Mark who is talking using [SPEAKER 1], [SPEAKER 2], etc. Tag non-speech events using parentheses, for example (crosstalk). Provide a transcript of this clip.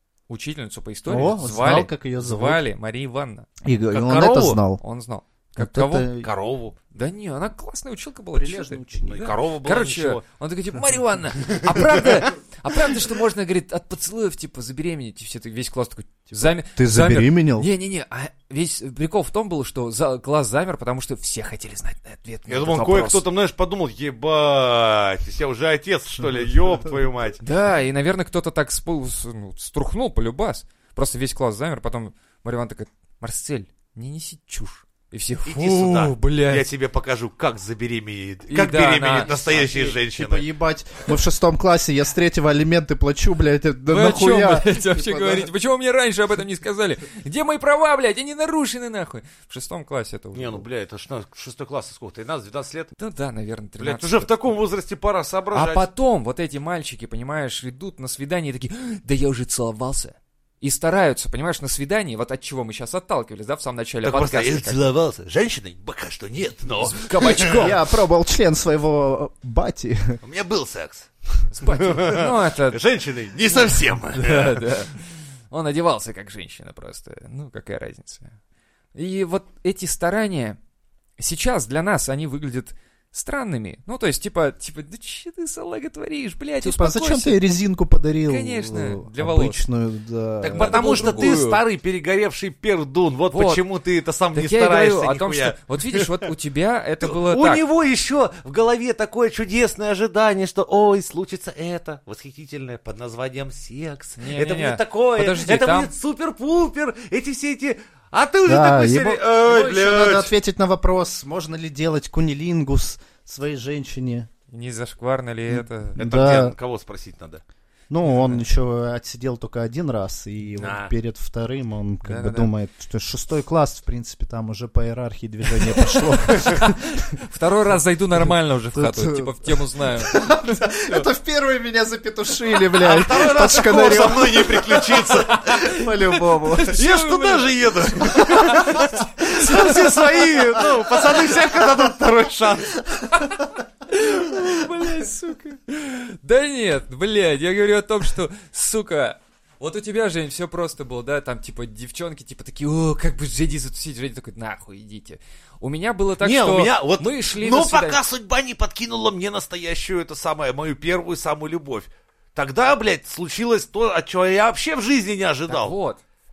[SPEAKER 1] учительницу по истории,
[SPEAKER 2] О,
[SPEAKER 1] звали,
[SPEAKER 2] знал, как ее зовут.
[SPEAKER 1] звали Мария Ивановна.
[SPEAKER 2] И г-
[SPEAKER 3] Как
[SPEAKER 2] он это
[SPEAKER 3] корову?
[SPEAKER 2] знал.
[SPEAKER 1] Он знал. Как
[SPEAKER 2] Вот
[SPEAKER 1] кого?
[SPEAKER 2] это-
[SPEAKER 3] Корову.
[SPEAKER 1] Да не, она классная училка была,
[SPEAKER 2] Прилежный
[SPEAKER 1] чё ты.
[SPEAKER 3] Ну и
[SPEAKER 2] ученик.
[SPEAKER 3] корова была
[SPEAKER 1] Короче,
[SPEAKER 3] ничего.
[SPEAKER 1] он такой, типа,
[SPEAKER 2] (laughs)
[SPEAKER 1] Марья Ивановна, а правда, а правда, что можно, говорит, от поцелуев, типа, забеременеть? И все, так- весь класс такой, замер.
[SPEAKER 2] Ты
[SPEAKER 1] замер.
[SPEAKER 2] забеременел?
[SPEAKER 1] Не-не-не, а весь прикол в том был, что за, класс замер, потому что все хотели знать ответ на
[SPEAKER 3] Я
[SPEAKER 1] этот
[SPEAKER 3] думал,
[SPEAKER 1] вопрос.
[SPEAKER 3] кое-кто там, знаешь, подумал, ебать, то есть я уже отец, что ли, (laughs) ёб твою мать.
[SPEAKER 1] Да, и, наверное, кто-то так спу- с- ну, струхнул полюбас. Просто весь класс замер, потом Мариван такая, Марсель, не неси чушь. И все, фу,
[SPEAKER 3] Иди сюда.
[SPEAKER 1] блядь.
[SPEAKER 3] Я тебе покажу, как забеременеет.
[SPEAKER 1] И
[SPEAKER 3] Как
[SPEAKER 1] да,
[SPEAKER 3] беременеет
[SPEAKER 1] она-
[SPEAKER 3] настоящая
[SPEAKER 2] Смотри,
[SPEAKER 3] женщина.
[SPEAKER 2] Типа, ебать, мы в шестом классе, я с третьего алименты плачу, блядь, это да
[SPEAKER 1] Вы о чем,
[SPEAKER 2] нахуя?
[SPEAKER 3] (laughs)
[SPEAKER 1] блядь, вообще
[SPEAKER 2] Типа, да.
[SPEAKER 1] говорите? Почему мне раньше об этом не сказали? Где мои права, блядь? Они нарушены, нахуй. В шестом классе это уже.
[SPEAKER 3] Не, ну,
[SPEAKER 1] было.
[SPEAKER 3] бля, это ж на шестой класс, сколько, 13-12 лет?
[SPEAKER 1] Да, да, наверное, 13.
[SPEAKER 3] Блядь, уже в таком возрасте пора соображать.
[SPEAKER 1] А потом вот эти мальчики, понимаешь, идут на свидание и такие, «А, да я уже целовался. И стараются, понимаешь, на свидании, вот от чего мы сейчас отталкивались, да, в самом начале
[SPEAKER 3] так просто, я
[SPEAKER 1] подкаста.
[SPEAKER 3] целовался с женщиной? Пока что нет, но
[SPEAKER 1] как С
[SPEAKER 3] (laughs)
[SPEAKER 1] кабачком.
[SPEAKER 2] Я пробовал член своего бати.
[SPEAKER 3] у меня был секс.
[SPEAKER 1] с батей. Ну, это...
[SPEAKER 3] С женщиной не совсем.
[SPEAKER 1] Да, да. Он одевался как женщина просто. Ну, какая разница. И вот эти старания сейчас для нас, они выглядят странными. Ну, то есть, типа, типа, да че ты, салага, творишь, блядь,
[SPEAKER 2] Типа, зачем
[SPEAKER 1] успокойся».
[SPEAKER 2] ты резинку подарил?
[SPEAKER 1] Конечно, для волос.
[SPEAKER 2] Обычную, да.
[SPEAKER 3] Так
[SPEAKER 1] надо
[SPEAKER 3] потому
[SPEAKER 1] было
[SPEAKER 3] что ты
[SPEAKER 1] другую.
[SPEAKER 3] старый перегоревший пердун. Вот,
[SPEAKER 1] Вот.
[SPEAKER 3] почему ты это сам
[SPEAKER 1] Так
[SPEAKER 3] не
[SPEAKER 1] я и
[SPEAKER 3] стараешься
[SPEAKER 1] говорю о том,
[SPEAKER 3] нихуя.
[SPEAKER 1] что... Вот видишь, вот у тебя это было
[SPEAKER 3] (laughs) У
[SPEAKER 1] так.
[SPEAKER 3] него еще в голове такое чудесное ожидание, что ой, случится это восхитительное под названием секс.
[SPEAKER 1] Не-не-не,
[SPEAKER 3] это будет такое,
[SPEAKER 1] подожди,
[SPEAKER 3] это
[SPEAKER 1] там-
[SPEAKER 3] будет супер-пупер, эти все эти. А ты уже
[SPEAKER 2] Да,
[SPEAKER 3] такой
[SPEAKER 2] ему-
[SPEAKER 3] сери- Ой,
[SPEAKER 2] Ему еще надо
[SPEAKER 3] блядь.
[SPEAKER 2] ответить на вопрос, можно ли делать кунилингус своей женщине.
[SPEAKER 1] Не зашкварно ли это?
[SPEAKER 3] Это
[SPEAKER 2] Да.
[SPEAKER 3] где, кого спросить надо?
[SPEAKER 2] Ну, он еще отсидел только один раз, и вот
[SPEAKER 3] Да.
[SPEAKER 2] перед вторым он как бы
[SPEAKER 1] Да-да-да.
[SPEAKER 2] думает, что шестой класс, в принципе, там уже по иерархии движение (laughs) пошло.
[SPEAKER 1] (laughs) Второй раз зайду нормально уже в
[SPEAKER 2] Тут,
[SPEAKER 1] хату,
[SPEAKER 2] э,
[SPEAKER 1] типа в тему
[SPEAKER 3] (laughs)
[SPEAKER 1] знаю.
[SPEAKER 2] Это в первый меня запетушили, блядь, под
[SPEAKER 3] Такого со
[SPEAKER 2] шканарем,
[SPEAKER 3] мной
[SPEAKER 1] (laughs)
[SPEAKER 3] не приключится.
[SPEAKER 2] (laughs) по-любому.
[SPEAKER 3] Я ж туда же еду. Там все свои, ну, пацаны всяко дадут второй шанс.
[SPEAKER 1] Блядь, сука. Да нет, блядь, я говорю о том, что, сука, вот у тебя, Жень, все просто было, да, там, типа, девчонки, типа, такие, о, как бы с Женей затусить, Женя такой, нахуй, идите. У меня было так,
[SPEAKER 3] не,
[SPEAKER 1] что
[SPEAKER 3] у меня вот...
[SPEAKER 1] мы шли
[SPEAKER 3] но
[SPEAKER 1] на свидание.
[SPEAKER 3] пока судьба не подкинула мне настоящую, это самое, мою первую самую любовь. Тогда, блядь, случилось то, от чего я вообще в жизни не
[SPEAKER 1] Так
[SPEAKER 3] ожидал.
[SPEAKER 1] вот,